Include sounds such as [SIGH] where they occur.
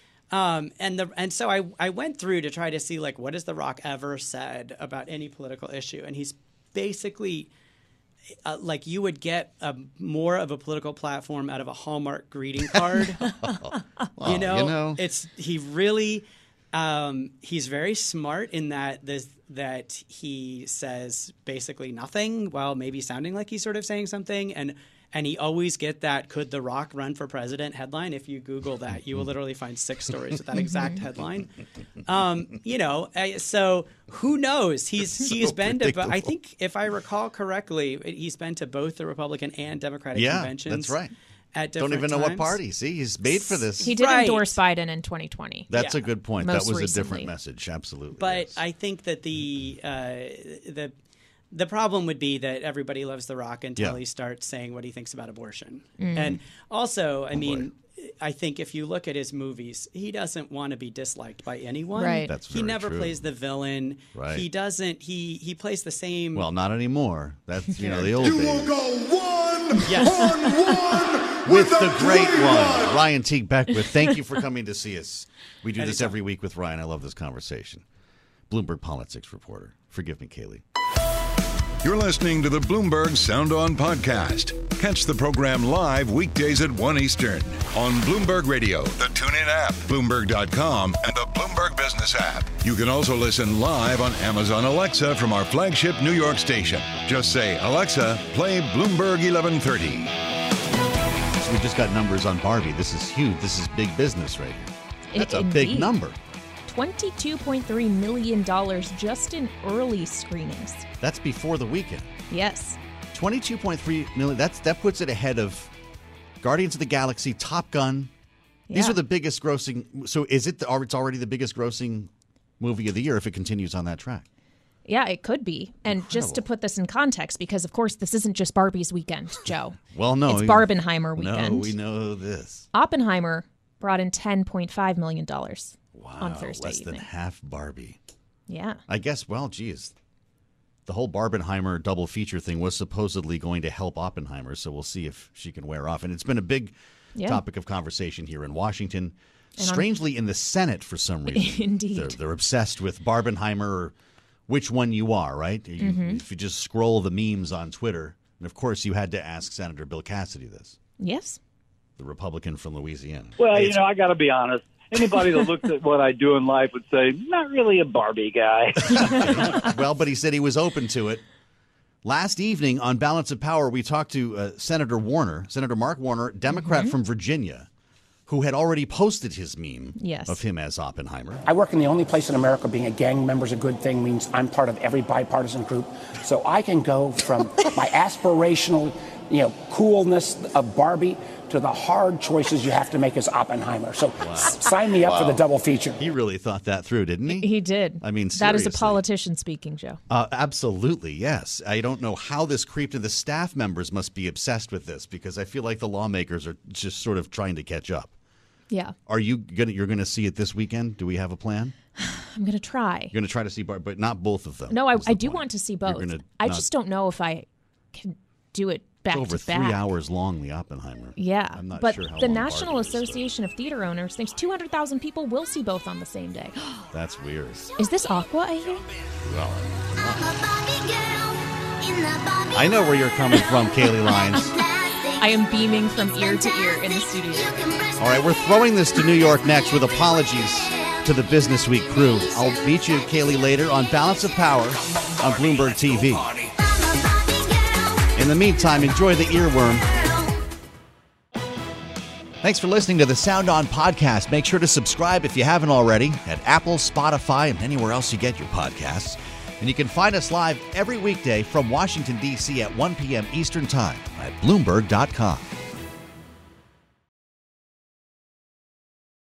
Um, and the and so I I went through to try to see like what has The Rock ever said about any political issue, and he's basically uh, like you would get a, more of a political platform out of a Hallmark greeting card. [LAUGHS] [LAUGHS] Well, you, know, you know. it's he really um, he's very smart in that this that he says basically nothing while maybe sounding like he's sort of saying something and and he always get that could the rock run for president headline if you google that you will literally find six stories with that exact headline um, you know so who knows he's So he's been to bo- i think if i recall correctly he's been to both the republican and democratic Yeah, conventions that's right. at Don't different even know what party. See, he's made for this. He did Right. endorse Biden in 2020. That's a good point. Most that was a different message. Absolutely. But I think that the uh, the the problem would be that everybody loves The Rock until Yeah. he starts saying what he thinks about abortion. Mm. And also, Oh, I mean, I think if you look at his movies, he doesn't want to be disliked by anyone. Right. That's he never true. plays the villain. Right. He doesn't. He he plays the same. well, not anymore. That's you know the old You days. yes. [LAUGHS] with the great one, Ryan Teague Beckwith. Thank you for [LAUGHS] coming to see us. We do this every week with Ryan. I love this conversation. Bloomberg Politics reporter. Forgive me, Kailey. You're listening to the Bloomberg Sound On podcast. Catch the program live weekdays at 1 Eastern on Bloomberg Radio, the TuneIn app, Bloomberg.com, and the Bloomberg Business app. You can also listen live on Amazon Alexa from our flagship New York station. Just say, Alexa, play Bloomberg 1130. So we just got numbers on Barbie. This is huge. This is big business right here. That's a big number. $22.3 million just in early screenings. That's before the weekend. Yes. 22.3 million. That's that puts it ahead of Guardians of the Galaxy, Top Gun. These Yeah. are the biggest grossing. So is it? The, it's already the biggest grossing movie of the year if it continues on that track. Yeah, it could be. And just to put this in context, because of course this isn't just Barbie's weekend, [LAUGHS] Joe. Well, no. It's Barbenheimer weekend. No, we know this. Oppenheimer brought in $10.5 million Wow, on Thursday less evening. than half Barbie. Yeah. I guess, well, geez. The whole Barbenheimer double feature thing was supposedly going to help Oppenheimer, so we'll see if she can wear off. And it's been a big Yeah. topic of conversation here in Washington. And on- Strangely, in the Senate for some [LAUGHS] reason. Indeed. They're, they're obsessed with Barbenheimer or which one you are, right? You- Mhm. If you just scroll the memes on Twitter, and of course, you had to ask Senator Bill Cassidy this, Yes. the Republican from Louisiana. Well, you know, I got to be honest. Anybody that looks at what I do in life would say, not really a Barbie guy. [LAUGHS] well, but he said he was open to it. Last evening on Balance of Power, we talked to uh, Senator Warner, Senator Mark Warner, Democrat from Virginia, who had already posted his meme Yes. of him as Oppenheimer. I work in the only place in America being a gang member is a good thing means I'm part of every bipartisan group. So I can go from [LAUGHS] my aspirational, you know, coolness of Barbie to the hard choices you have to make as Oppenheimer. So s- sign me up for the double feature. He really thought that through, didn't he? He did. I mean, that is a politician speaking, Joe. Uh, absolutely, yes. I don't know how this creeped in. The staff members must be obsessed with this because I feel like the lawmakers are just sort of trying to catch up. Yeah. Are you gonna? You're going to see it this weekend? Do we have a plan? I'm going to try. You're going to try to see, Bar- but not both of them. No, I, I do want to see both. gonna I not- just don't know if I can do it back it's over to three back. hours long. The Oppenheimer. Yeah, I'm not but sure how the long National Association of Theater Owners thinks 200,000 people will see both on the same day. [GASPS] That's weird. Is this Aqua I hear? Well, I know where you're coming from, Kailey Leinz. I am beaming from ear to ear in the studio. All right, we're throwing this to New York next with apologies to the Business Week crew. I'll meet you, Kailey, later on Balance of Power on Bloomberg TV. In the meantime, enjoy the earworm. Thanks for listening to the Sound On podcast. Make sure to subscribe if you haven't already at Apple, Spotify, and anywhere else you get your podcasts. And you can find us live every weekday from Washington, D.C. at 1 p.m. Eastern Time at Bloomberg.com.